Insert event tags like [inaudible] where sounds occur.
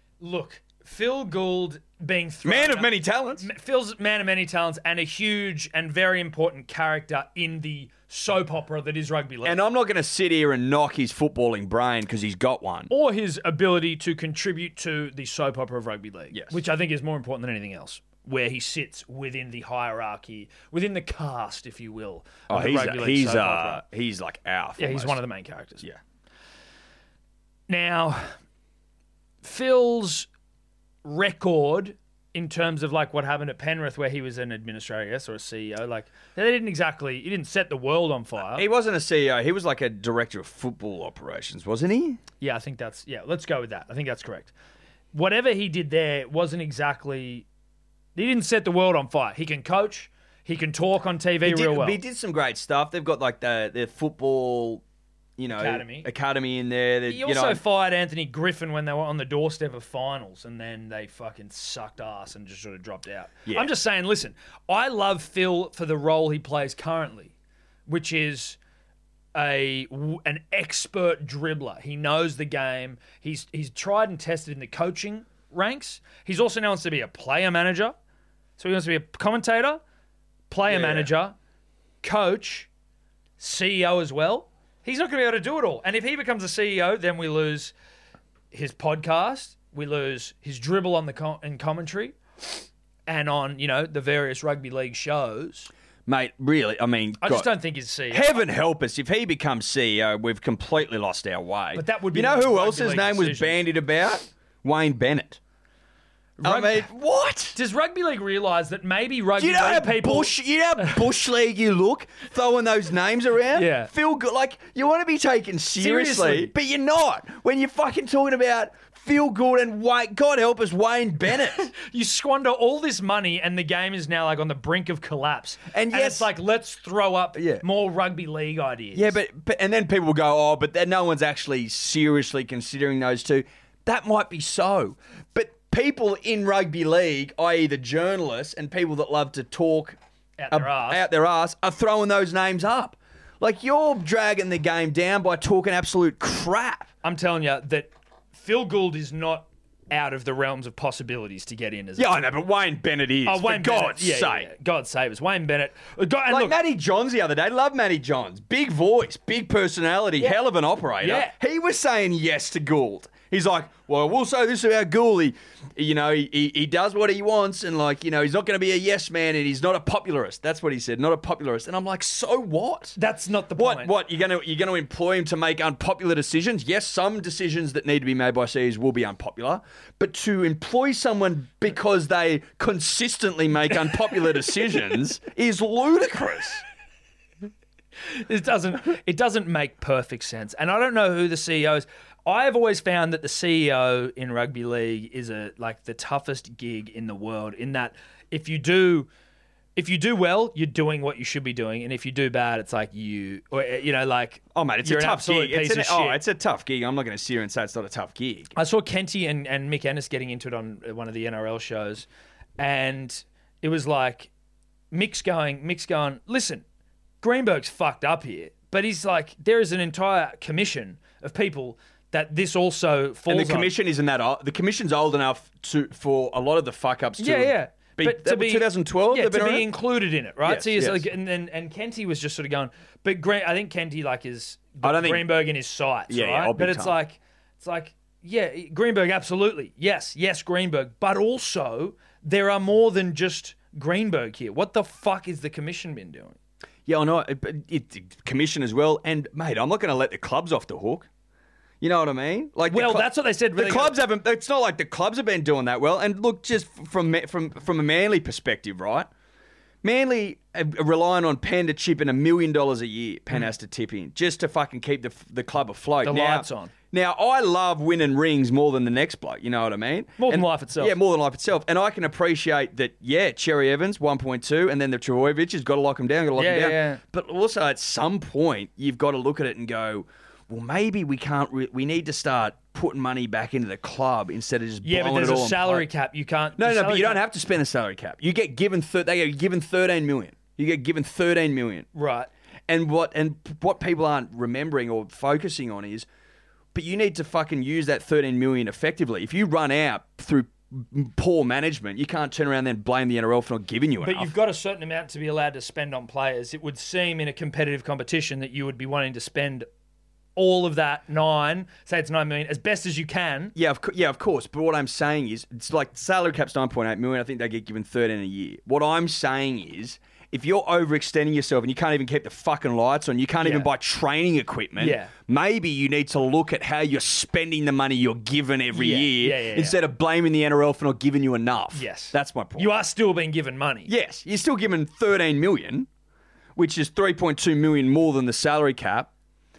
look, Phil Gould being thrown man of up- many talents. M- Phil's a man of many talents and a huge and very important character in the soap opera that is rugby league. And I'm not going to sit here and knock his footballing brain because he's got one. or his ability to contribute to the soap opera of rugby league, Yes. which I think is more important than anything else. Where he sits within the hierarchy, within the cast, if you will, of Oh, the he's rugby league he's soap uh, opera. he's like our. Yeah, he's one of the main characters. Yeah. Now, Phil's record in terms of like what happened at Penrith, where he was an administrator yes, or a CEO, like they didn't exactly, he didn't set the world on fire. He wasn't a CEO. He was like a director of football operations, wasn't he? Yeah, I think that's yeah. Let's go with that. I think that's correct. Whatever he did there wasn't exactly. He didn't set the world on fire. He can coach. He can talk on TV He real did, well. he did some great stuff. They've got like the their football, you know, Academy. academy in there. That, He you also know, fired Anthony Griffin when they were on the doorstep of finals, and then they fucking sucked ass and just sort of dropped out. Yeah. I'm just saying, listen, I love Phil for the role he plays currently, which is a w- an expert dribbler. He knows the game. He's he's tried and tested in the coaching ranks. He's also now wants to be a player manager, so he wants to be a commentator, player Yeah. manager, coach. CEO as well. He's not going to be able to do it all. And if he becomes a CEO, then we lose his podcast, we lose his dribble on the com- in commentary, and on you know the various rugby league shows. mate, really, I mean, I just God, don't think he's E CEO. Heaven help us if he becomes CEO, we've completely lost our way. But that would be you know a who rugby else's league name was decision. bandied about? Wayne Bennett. Rug- I mean, what? Does rugby league realise that maybe rugby Do you know how league people? bush? You know [laughs] how bush league you look throwing those names around. Yeah. feel good. Like you want to be taken seriously, Seriously. but you're not when you're fucking talking about feel good and Wayne. God help us, [laughs] Wayne Bennett. You squander all this money, and the game is now like on the brink of collapse. And yes- it's like let's throw up Yeah. more rugby league ideas. yeah, but, but and then people will go, oh, but then no one's actually seriously considering those two. That might be so, but people in rugby league, i.e., the journalists and people that love to talk Out their ab- ass. um, out their ass are throwing those names up. Like you're dragging the game down by talking absolute crap. I'm telling you that Phil Gould is not out of the realms of possibilities to get in as a Yeah, I know, but Wayne Bennett is. Oh, for Wayne Bennett. God's Yeah, sake. yeah, yeah. God save us. Wayne Bennett. Uh, God, and Like look, Matty Johns the other day, love Matty Johns. Big voice, big personality, hell of an operator. Yeah. He was saying yes to Gould. He's like, well, we'll say this about Gould. He, you know, he, he, he does what he wants, and like, you know, he's not going to be a yes man, and he's not a popularist. That's what he said, not a popularist. And I'm like, so what? that's not the What? point. What? You're gonna you're gonna employ him to make unpopular decisions? Yes, some decisions that need to be made by CEOs will be unpopular, but to employ someone because they consistently [laughs] make unpopular decisions is ludicrous. It doesn't. It doesn't make perfect sense. And I don't know who the CEO is. I have always found that the CEO in rugby league is a like the toughest gig in the world. In that, if you do. If you do well, you're doing what you should be doing, and if you do bad, it's like you, or, uh, you know, like Oh mate, it's you're a an tough absolute gig. It's piece an- of oh, shit. it's a tough gig. I'm not going to sit here and say it's not a tough gig. I saw Kenty and, and Mick Ennis getting into it on one of the NRL shows, and it was like Mick's going, Mick's going, listen, Greenberg's fucked up here, but he's like, there is an entire commission of people that this also falls And the on. commission isn't that old. The commission's old enough to for a lot of the fuck ups. yeah, to yeah. Be, but that to was be 2012. yeah, they've been to around? be included in it, right? Yes, so he's yes. like, and then and Kenty was just sort of going, but Green, I think Kenty like is I don't think- Greenberg in his sights, Yeah, yeah, right? oh, big but it's time. like, it's like, yeah, Greenberg, absolutely, yes, yes, Greenberg, but also there are more than just Greenberg here. What the fuck is the commission been doing? Yeah, I know. It, but it, it- commission as well. And mate, I'm not going to let the clubs off the hook. You know what I mean? Like, the Well, cl- that's what they said. The Really clubs haven't. It's not like the clubs have been doing that well. And look, just f- from Ma- from from a Manly perspective, right? Manly are relying on Penn to chip in a million dollars a year. Penn has to tip in just to fucking keep the f- the club afloat. Mm. The now, lights on. Now I love winning rings more than the next bloke. You know what I mean? More than And- life itself. Yeah, more than life itself. And I can appreciate that. Yeah, Cherry Evans 1.2, and then the Travojevic has got to lock him down. Got to lock Yeah, him down. yeah, yeah. But also, at some point, you've got to look at it and go, well, maybe we can't. Re- we need to start putting money back into the club instead of just Yeah, but blowing there's it a all on salary play- cap. You can't. No, the no, but salary you don't cap- have to spend a salary cap. You get given thir- they get given thirteen million. You get given thirteen million. Right. And what and what people aren't remembering or focusing on is, but you need to fucking use that thirteen million effectively. If you run out through poor management, you can't turn around and then blame the NRL for not giving you But enough. you've got a certain amount to be allowed to spend on players. It would seem in a competitive competition that you would be wanting to spend all of that nine, say it's nine million, as best as you can. Yeah, of, cou- yeah, of course. But what I'm saying is, it's like salary cap's 9.8 million. I think they get given 13 a year. What I'm saying is, if you're overextending yourself and you can't even keep the fucking lights on, you can't even Yeah. buy training equipment. Yeah. Maybe you need to look at how you're spending the money you're given every Yeah, year yeah, yeah, yeah. instead of blaming the NRL for not giving you enough. Yes. that's my point. You are still being given money. yes, you're still given 13 million, which is 3.2 million more than the salary cap.